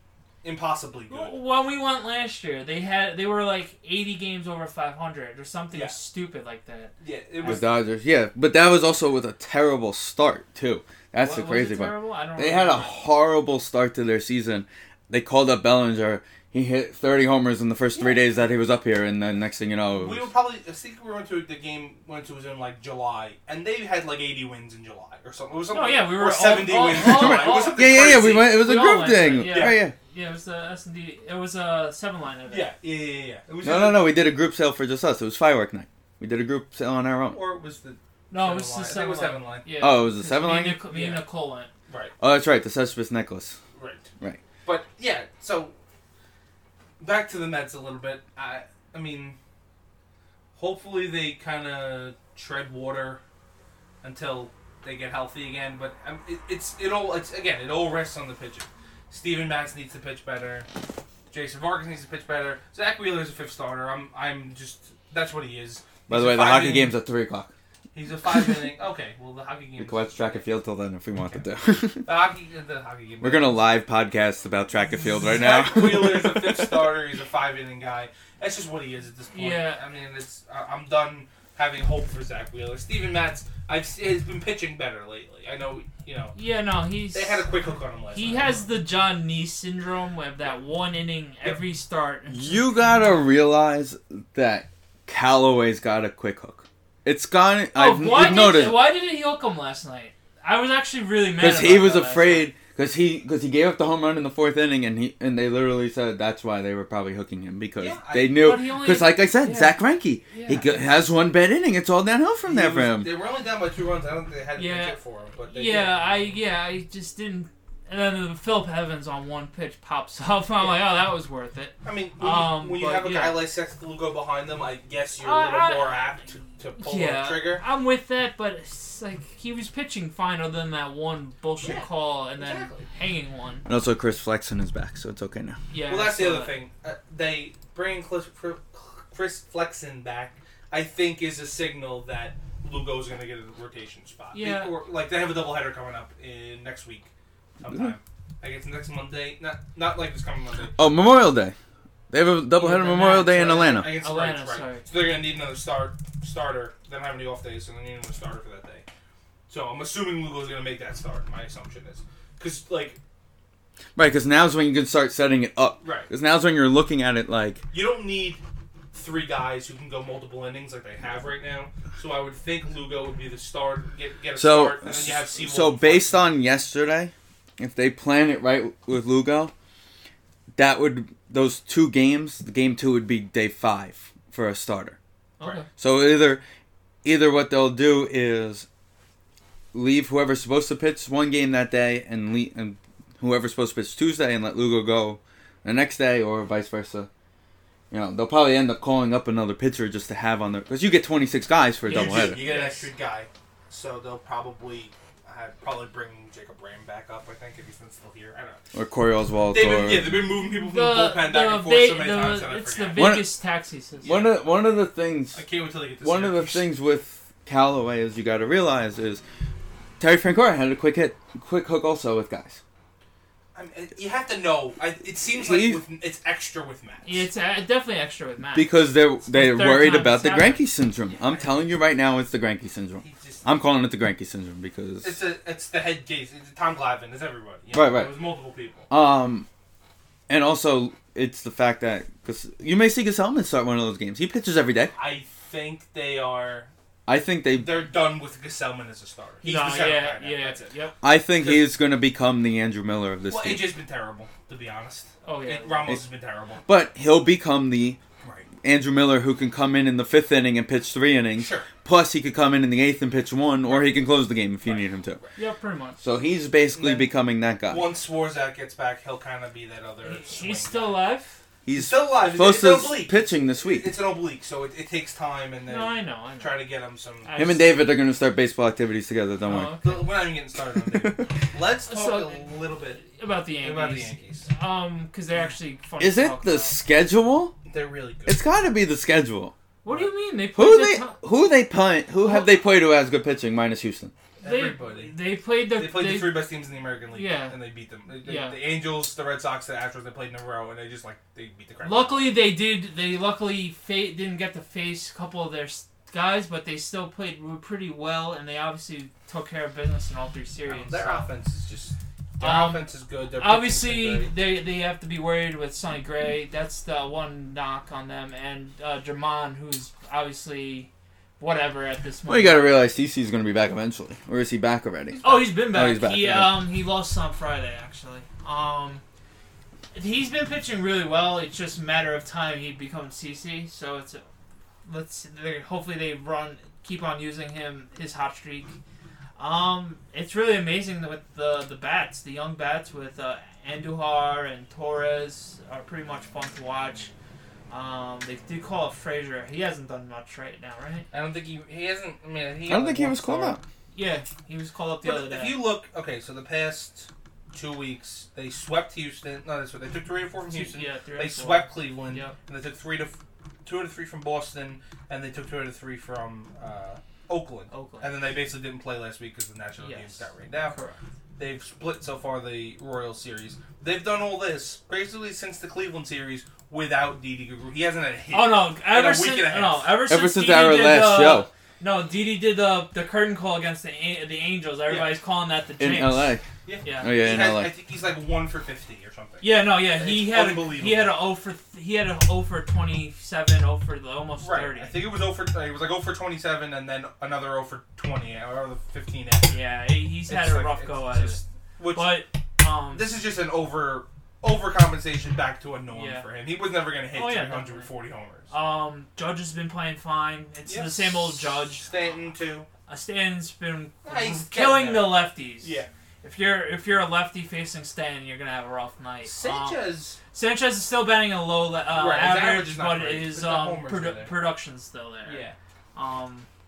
impossibly good. when we went last year, they had they were like eighty games over five hundred or something Yeah. stupid like that. Yeah. It The was. Dodgers, yeah, but that was also with a terrible start too. That's What- the was crazy it part. terrible? I don't They had a remember. horrible start to their season. They called up Bellinger. He hit 30 homers in the first three days that he was up here, and then next thing you know, it We were was- probably. I think we went to the game. Went to was in like July, and they had like eighty wins in July or something. It was something. Oh, yeah, we or were all- seventy all- wins. all- in July. It all- was something yeah, yeah, yeah. We crazy. went. It was a We all group went to it, thing. yeah. Yeah. yeah, Yeah, it was the S and D. It was a seven line event. Yeah, yeah, yeah, yeah. It was No, in no, the- no. We did a group sale for just us. It was firework night. We did a group sale on our own. Or it was the No, it Seven line. I was the think it seven was line. seven line. Yeah. Oh, it was the seven me and line? Nicole- Me and Yeah. Nicole went. right, Oh, that's right. The Cespedes necklace. right, Right. But yeah, so back to the Mets a little bit. I, I mean, hopefully they kind of tread water until they get healthy again. But um, it, it's it all it's again it all rests on the pitching. Steven Matz needs to pitch better. Jason Vargas needs to pitch better. Zach Wheeler's a fifth starter. I'm I'm just that's what he is. By He's the way, a the five hockey inning- game's at three o'clock. He's a five inning. Okay, well the hockey game. We can watch track and field till then if we want to. Do. The hockey, the hockey game. We're gonna live podcast about track and field right now. Zach Wheeler's a fifth starter. He's a five inning guy. That's just what he is at this point. Yeah. I mean, it's I- I'm done having hope for Zach Wheeler. Steven Matz, I've se- has been pitching better lately. I know, you know, Yeah, no, he's. they had a quick hook on him last. He night. has the John Knee syndrome of that one inning every start. You gotta realize that Callaway's got a quick hook. It's gone. I've oh, why we've did noticed why did he hook him last night? I was actually really mad. because about he was that last afraid because he because he gave up the home run in the fourth inning and he and they literally said that's why they were probably hooking him because Yeah, I- they knew But he only- because like I said yeah. Zach Greinke Yeah. he go- has one bad inning it's all downhill from He there was- for him. They were only down by two runs. I don't think they had to Yeah. pitch it for him, but they night. Yeah, I did. yeah I just didn't. And then the Philip Evans on one pitch pops up. I'm like, oh, that was worth it. I mean, when, Um, you, when you but have a yeah. guy like Seth Lugo behind them, I guess you're I- a little I- more apt to, to pull yeah, the trigger. I'm with that, but it's like he was pitching fine, other than that one bullshit Yeah, call and then exactly. hanging one. And also Chris Flexen is back so it's okay now. Yeah. Well, that's the so other that- thing. Uh, they bringing Chris, Chris Flexen back, I think, is a signal that Lugo's going to get a rotation spot. They- Yeah. or, like they have a doubleheader coming up in next week, sometime. Mm-hmm. I guess next Monday. Not not like this coming Monday. Oh Memorial Day, they have a doubleheader Yeah, Memorial that's Day in right. Atlanta. I guess Atlanta, right, right. sorry. So they're going to need another start starter. They don't have any off days, so they need another starter for that day. So I'm assuming Lugo's going to make that start. My assumption is because like Right, because now's when you can start setting it up. Right. Because now's when you're looking at it like, you don't need three guys who can go multiple innings like they have right now. So I would think Lugo would be the start. Get, get a so. start, and then you have Sewell So in front. based on yesterday, if they plan it right with Lugo, that would those two games. Game two would be day five for a starter. Okay. So either, either what they'll do is leave whoever's supposed to pitch one game that day, and le- and whoever's supposed to pitch Tuesday, and let Lugo go the next day, or vice versa. You know, they'll probably end up calling up another pitcher just to have on their because you get twenty six guys for a you, do- doubleheader. you get an extra guy, so they'll probably i probably bring Jacob Ram back up. I think if he's still here, I don't know. or Corey Oswald They've or been, yeah, they've been moving people from the, The, bullpen back the, and forth so va- many the- times that I it's the forget. One of- Vegas taxi system. one of one of the things I can't wait till they get this. one of year. the things with Callaway is you got to realize is Terry Francora had a quick hit, quick hook also with guys. I mean, you have to know. I, it seems He- like with, it's extra with Matt. Yeah, It's uh, definitely extra with Matt. Because they're they're third worried time about it's the happened. Granky syndrome. I'm telling you right now, it's the Granky syndrome. He just- I'm calling it the Granky syndrome It's because a, it's the head case. It's Tom Glavine. It's everybody. You Right, right. It was multiple people. um, and also it's the fact that because you may see Gesellman start one of those games. He pitches every day. I think they are. I think they. They're done with Gesellman as a starter. He's no, the center guy yeah, now. yeah, That's it. yep. I think he's going to become the Andrew Miller of this Well, team. AJ's been terrible. to be honest. Oh yeah. It, Ramos has been terrible. But he'll become the Right. Andrew Miller who can come in in the fifth inning and pitch three innings. Sure. Plus, he could come in in the eighth and pitch one, or he can close the game if you need him to. yeah, pretty much. So he's basically And then- becoming that guy. Once Swarzak gets back, he'll kind of be that other. He- swing He's still alive. he's still alive. It's- Close it's to oblique. pitching this week. It's an oblique, so it, it takes time, and then No, I know. I know. try to get him some. I Him and just- David are going to start baseball activities together. Don't Oh, worry. okay. We're not even getting started on David. Let's talk So- a little bit About the Yankees. about the Yankees. Um, because they're actually fun. Is to it talk the about. schedule? They're really good. It's got to be the schedule. What do you mean they played Who their they to- who they punt? Who have they played who has good pitching minus Houston? they, Everybody. They played the. They played they- the three best teams in the American League, Yeah. and they beat them. They- they- Yeah. The Angels, the Red Sox, the Astros. They played in a row, and they just like they beat the crap. out of them. Luckily, they did. They luckily fa- didn't get to face a couple of their s- guys, but they still played re- pretty well, and they obviously took care of business in all three series. their so. offense is just. Their Um, offense is good. Their pitching's been Obviously, great. they they have to be worried with Sonny Gray. That's the one knock on them, and uh, Jermon, who's obviously whatever at this Well, you moment. got to realize CC's going to be back eventually, or is he back already? Oh, he's been back. Oh, he's back, He yeah. um he lost on Friday actually. Um, he's been pitching really well. It's just a matter of time he becomes CC. So it's a, let's they hopefully they run keep on using him his hot streak. Um, it's really amazing that with the the bats, the young bats with uh, Andujar and Torres are pretty much fun to watch. Um, they do call up Frazier. He hasn't done much right now, right? I don't think he he hasn't. I mean, he I don't think he was called up. up. Yeah, he was called up the But other day. If you look, okay, so the past two weeks they swept Houston. No, that's what they took three or four from Two- Houston. yeah, three they or four. swept Cleveland, Yep. and they took three to f- two to three from Boston, and they took two to three from uh, Oakland. Oakland. And then they basically didn't play last week because the national Yes. games got rained out. Correct. They've split so far the Royal series. They've done all this basically since the Cleveland series without Didi Gregor. He hasn't had a hit. Oh no! a Ever week since and a half. no, ever since, Ever since Didi our did uh, last the, show No, Didi did the the curtain call against the An- the Angels. Everybody's calling that the in jinx. LA. Yeah. Oh He yeah, in has- LA. I think he's like one for fifty or something. Yeah, no, yeah, he It's had a, unbelievable. he had a 0 for th- he had a 0 for 27, 0 for the- almost Right. 30. I think it was over. It was like 0 for 27, and then another 0 for 20 or 15. After. yeah, he- he's had It's a like- rough it's go at it. just- Which But um, this is just an over overcompensation back to a norm Yeah. for him. He was never going to hit Oh, yeah, 340 homers. um, Judge has been playing fine. It's Yeah. the same old Judge. Stanton too. Uh, Stanton's been Ah, he's killing getting the there. lefties. Yeah. If you're if you're a lefty facing Stanton, you're gonna have a rough night. Um, Sanchez. Sanchez is still batting a low le- uh, Right, his average, average is not but great, his but the um, homers are produ- there. production's still there. yeah. Um,